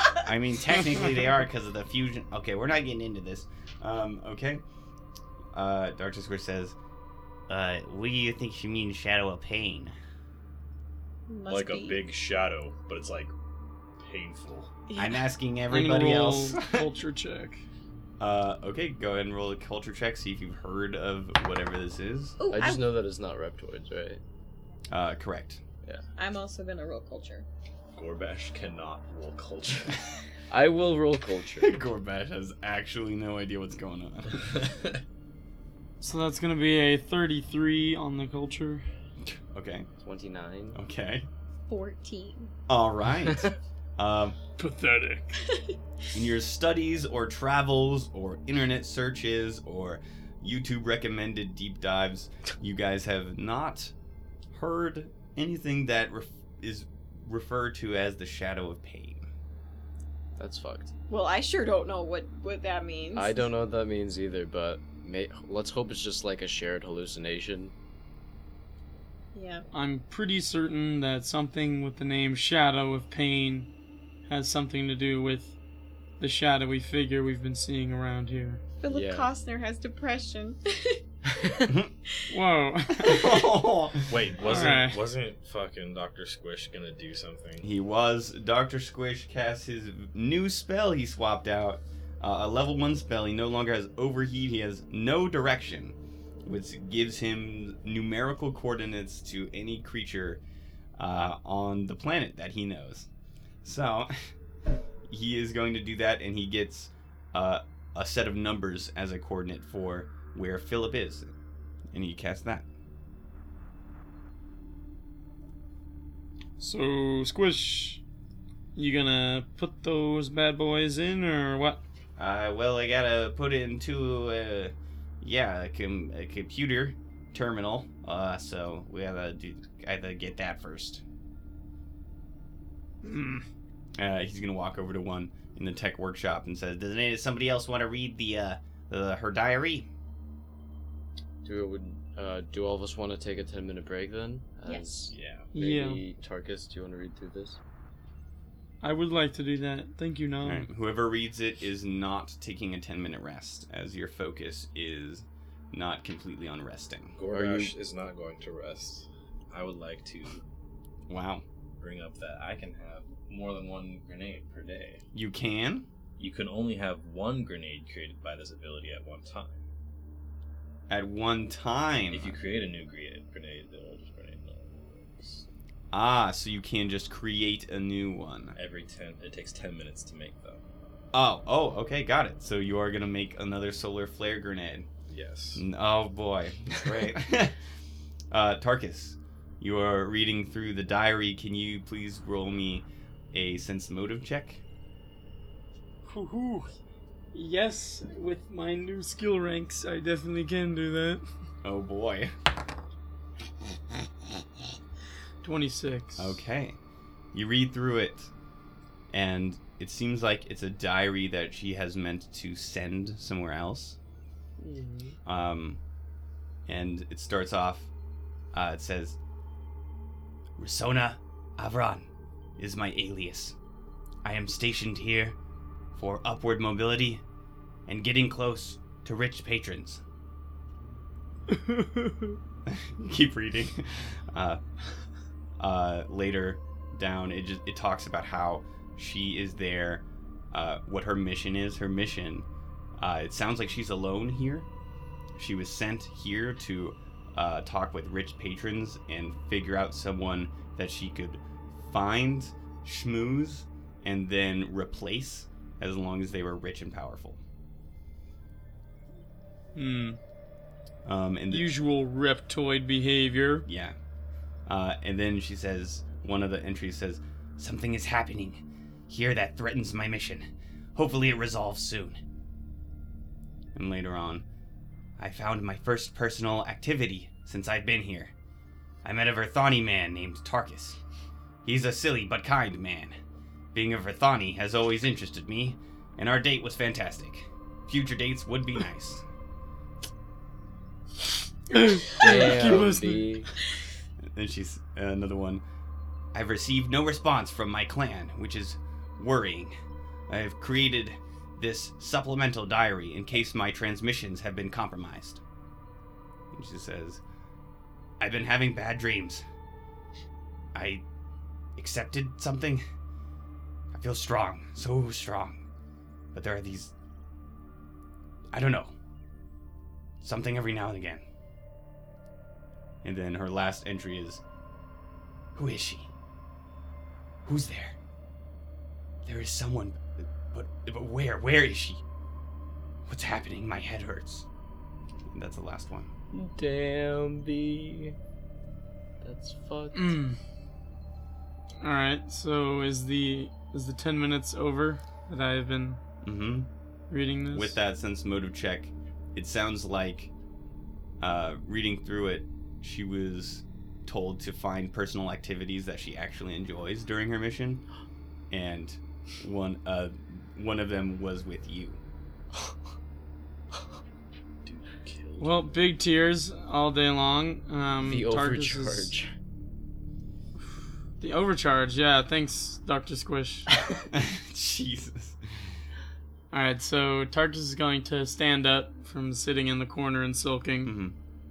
I mean, technically they are because of the fusion. Okay, we're not getting into this. Um, okay. Uh, Dr. Squish says, uh, what do you think she means shadow of pain? Must like a big shadow, but it's like painful. Yeah. I'm asking everybody roll else. culture check. Uh, okay, go ahead and roll a culture check, see if you've heard of whatever this is. Ooh, I just I'm, know that it's not reptoids, right? Uh, correct. Yeah. I'm also gonna roll culture. Gorbash cannot roll culture. I will roll culture. Gorbash has actually no idea what's going on. So that's gonna be a 33 on the culture. Okay, 29. okay. 14. All right. Um, Pathetic. in your studies or travels or internet searches or YouTube recommended deep dives, you guys have not heard anything that ref- is referred to as the shadow of pain. That's fucked. Well, I sure don't know what, what that means. I don't know what that means either, but may- let's hope it's just like a shared hallucination. Yeah. I'm pretty certain that something with the name Shadow of Pain has something to do with the shadowy figure we've been seeing around here. Philip Yeah. Costner has depression. Whoa. Wait, wasn't Alright. wasn't fucking Doctor Squish gonna do something? He was. Dr. Squish casts his new spell he swapped out. Uh, a level 1 spell. He no longer has overheat. He has know direction, which gives him numerical coordinates to any creature uh, on the planet that he knows. So, he is going to do that, and he gets uh, a set of numbers as a coordinate for where Philip is. And he casts that. So, Squish, you gonna put those bad boys in or what? Uh, well, I gotta put into, uh, yeah, a, com- a computer terminal. Uh, so we gotta do, gotta get that first. Hmm. Uh, he's gonna walk over to one in the tech workshop and says, "Does any, somebody else want to read the, uh, the, her diary?" do would uh, do all of us want to take a ten minute break then? Yes. Yeah. Yeah. Maybe Tarkus, do you want to read through this? I would like to do that. Thank you, Nom. Alright, Whoever reads it is not taking a ten minute rest, as your focus is not completely on resting. Gorbash is not going to rest. I would like to Wow, bring up that I can have more than one grenade per day. you can. You can only have one grenade created by this ability at one time. At one time. If you create a new grenade, grenade, they'll just grenade no works. Ah, so you can just create a new one. Every ten, it takes ten minutes to make them. Oh, oh, okay, got it. So you are gonna make another solar flare grenade. Yes. Oh boy, great. uh, Tarkus, you are reading through the diary. Can you please roll me a sense motive check? Hoo-hoo. Yes, with my new skill ranks, I definitely can do that. Oh boy. 26. Okay. You read through it, and it seems like it's a diary that she has meant to send somewhere else. Mhm. Um, and it starts off. Uh, it says, "Risona Avran is my alias. I am stationed here for upward mobility and getting close to rich patrons." Keep reading. Uh, uh, later down, it just it talks about how she is there. Uh, what her mission is. Her mission. Uh, it sounds like she's alone here. She was sent here to uh, talk with rich patrons and figure out someone that she could find, schmooze, and then replace as long as they were rich and powerful. Hmm. Um, and the, Usual reptoid behavior. yeah. Uh, and then she says, one of the entries says, Something is happening here that threatens my mission. Hopefully it resolves soon. And later on, I found my first personal activity since I've been here. I met a Verthani man named Tarkus. He's a silly but kind man. Being a Verthani has always interested me, and our date was fantastic. Future dates would be nice. Keep Damn, listening. And she's uh, another one. I've received no response from my clan, which is worrying. I have created this supplemental diary in case my transmissions have been compromised. And she says, I've been having bad dreams. I accepted something. I feel strong, so strong. But there are these. I don't know. Something every now and again. And then her last entry is Who is she? Who's there? There is someone, but, but where? Where is she? What's happening? My head hurts. And that's the last one. Damn, B. That's fucked. Mm. All right. So is the is the ten minutes over that I have been Mm-hmm. reading this? With that sense motive check, it sounds like uh, reading through it, she was told to find personal activities that she actually enjoys during her mission, and one uh, one of them was with you. Dude. Well, big tears all day long. Um, the Tarkus is- overcharge. The overcharge. Yeah. Thanks, Doctor Squish. Jesus. All right, so Tarkus is going to stand up from sitting in the corner and sulking, hmm